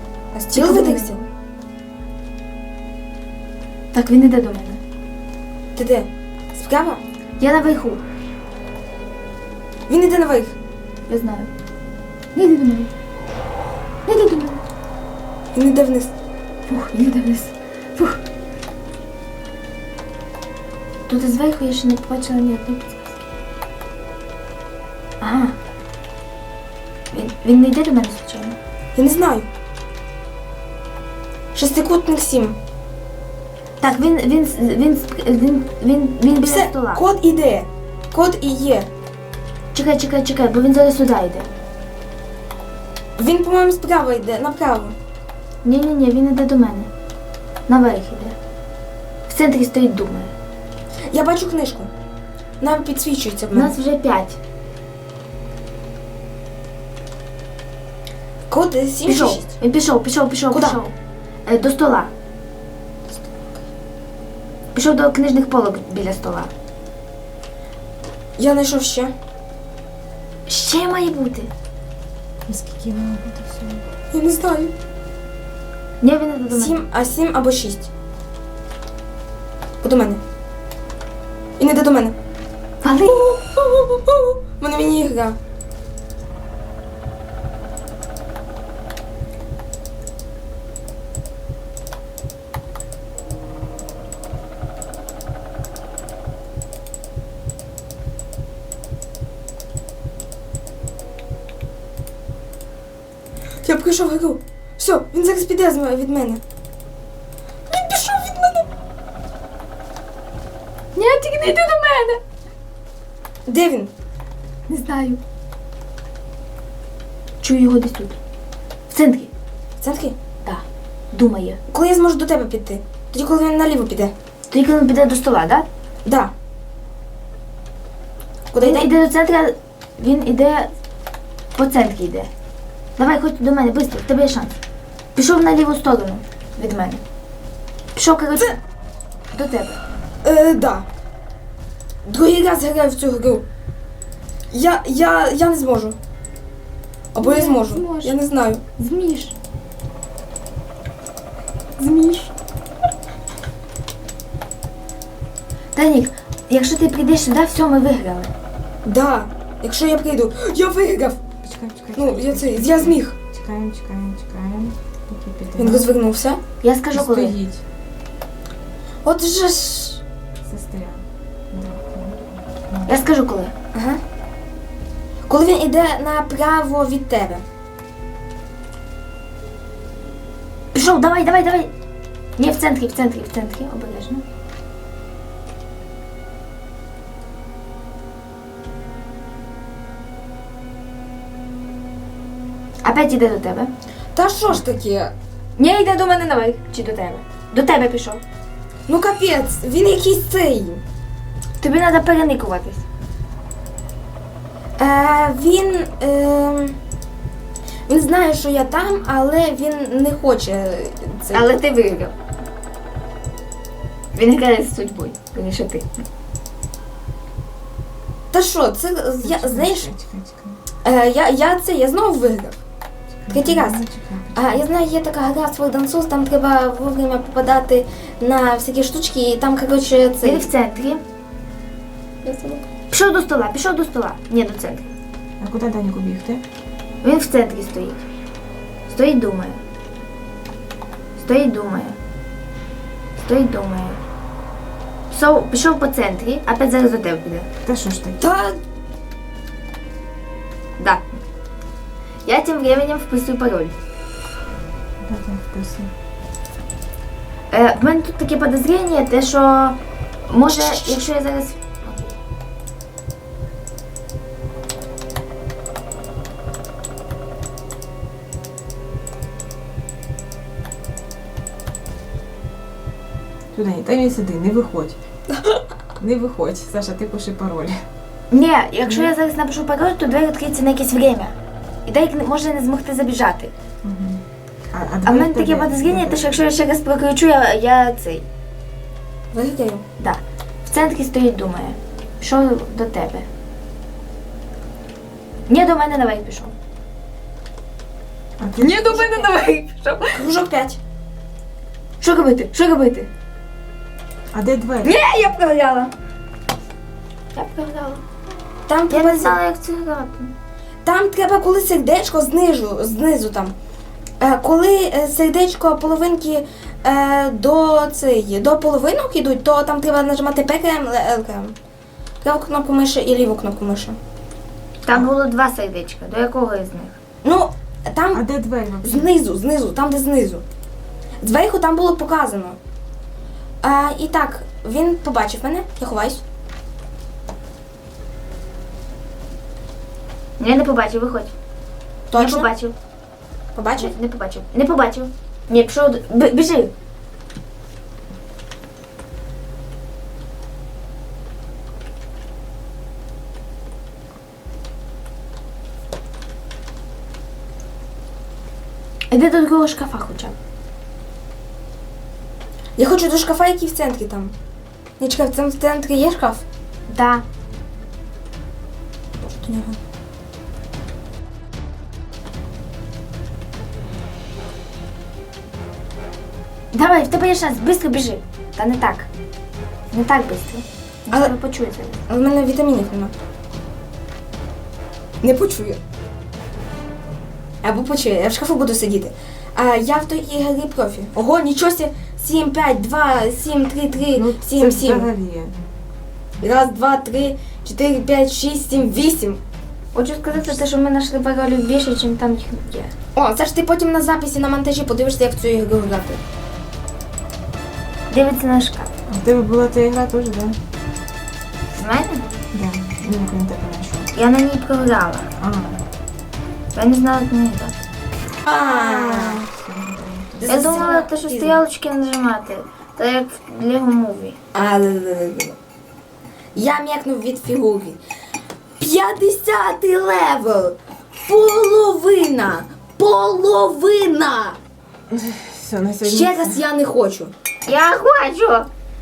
А стіл видихся? Так, він іде до мене. Ти де? Справа? Я наверху. Він іде наверх. Я знаю. Не йди до мене. Не йди до мене. Він іде вниз. Фух, він йде вниз. Фух. Тут зверху я ще не побачила ні одної Він, не йде до мене, звичайно. Я не знаю. Шестикутник 7. Так, він, він, він, він, він, він, він біля Все, стола. код іде. Код і є. Чекай, чекай, чекай, бо він зараз сюди йде. Він, по-моєму, справа йде, направо. Ні-ні-ні, він йде до мене. Наверх йде. В центрі стоїть думає. Я бачу книжку. Нам підсвічується в У мене. нас вже п'ять. Код 7 Пішов. 6. Він пішов, пішов, пішов, Куди? пішов. Е, до стола. Пішов до книжних полок біля стола. Я знайшов ще. Ще має бути. І скільки має бути всього? Я не знаю. Ні, він не до мене. 7, а 7 або 6. До мене. Він іде до мене. Вали! У мене міні-гра. Я прийшов гру. Все, він зараз піде від мене. Він пішов від мене. Ні, тільки не йди до мене. Де він? Не знаю. Чую його десь тут. В центрі. В центрі? Так. Думає. Коли я зможу до тебе піти? Тоді, коли він наліво піде. Тоді коли він піде до стола, так? Да. Куди Він йде? йде до центру, він іде по центрі йде. Давай, ходь до мене, швидко, в тебе є шанс. Пішов на ліву сторону від мене. Пішов, коротше, до тебе. Е, да. Другий раз граю в цю гру. Я, я, я не зможу. Або я зможу. зможеш. Я не знаю. Змієш. Зміш. Танік, якщо ти прийдеш сюди, все, ми виграли. Да. Якщо я прийду. Я виграв. Почекай, почекай. Ну, я це. Я зміг. Чекаємо, чекаємо, чекаємо. Піде. Він розвернувся. Я скажу коли. Стоїть. От же ж. Застряг. Я скажу коли. Ага. Коли він іде направо від тебе. Пішов, давай, давай, давай. Ні, в центрі, в центрі, в центрі, обережно. Опять іде до тебе. Та що ж таке? Ні, йде до мене наверх. Чи до тебе? До тебе пішов. Ну капець, він якийсь цей. Тобі треба переникуватись. Е, він. Е, він знає, що я там, але він не хоче це. Але ти виграв. Він грає з судьбою, верніше ти. Та що, це я, знаєш, е, я, я це, я знову виграв. Третій раз. А, я знаю, є така гра свой дансус, там треба вовремя попадати на всякі штучки, і там, коротше, це. Він в центрі. Пішов до стола, пішов до стола. Ні, до центру. А куди Даніку бігти? Він в центрі стоїть. Стоїть, думає. Стоїть, думає. Стоїть, думає. Пішов, пішов по центрі, опять зараз до тебе піде. Та що ж таке? Та Да. Я тим временем вписую пароль. Де там вписано? Е, в мене тут таке подозріння, те, що може, якщо я зараз. Туди, та він сиди, не виходь. Не виходь, Саша, ти пиши пароль. Ні, якщо я зараз напишу пароль, то двері відкриються на якесь время. І деяк може не змогти забіжати. А, в мене таке подозріння, те, що якщо я ще раз прокричу, я, я цей. виграю. Да. В центрі стоїть, думає. Пішов до тебе. Ні, до мене наверх пішов. Ні, до мене наверх пішов. Кружок 5. Що робити? Що робити? А де двері? Ні, я програла. Я програла. Там Я не знала, як це грати. Там треба, коли сердечко знизу, знизу там. Е, коли е, сердечко половинки е, до цієї, до половинок йдуть, то там треба нажимати ПКМ, ЛКМ. Праву кнопку миші і ліву кнопку миші. Там було два сердечка. До якого із них? Ну, А там де двері? знизу, знизу, там де знизу. Зверху там було показано. А, і так, він побачив мене, я ховаюсь. Я не побачив, виходь. Не Точно? побачив. Побачив? Не побачив. Не побачив. Ні, пішов. до- Б- Біжи. Іди до другого шкафа хоча б. Я хочу до шкафа, який в центрі там. Ні, чекай, в цьому центрі є шкаф? Да. До нього. Давай, в тебе є шанс, швидко біжи. Та не так. Не так швидко. Але- Але почується. Але в мене вітамінів нема. Не почую. Або почую, я в шкафу буду сидіти. А я в той ігрі профі. Ого, нічого сі. 7, 5, 2, 7, 3, 3, Ну, 7, 7. взагалі. Раз, два, три, чотири, п'ять, шість, сім, вісім. Хочу сказати, те, що ми знайшли паролів більше, ніж там їх є. О, це ж ти потім на записі на монтажі подивишся, як цю ігру грати. Дивиться на шкаф. А в тебе була та ігра теж, так? З мене? Да. Я не на ній програла. А, Я не знала, як мені грати. А, Я думала, те, що стрілочки нажимати. Та як в Lego Movie. А, Я м'якнув від фігури. 50 левел! Половина! Половина! Все, на сьогодні. Ще раз я не хочу. Я хочу!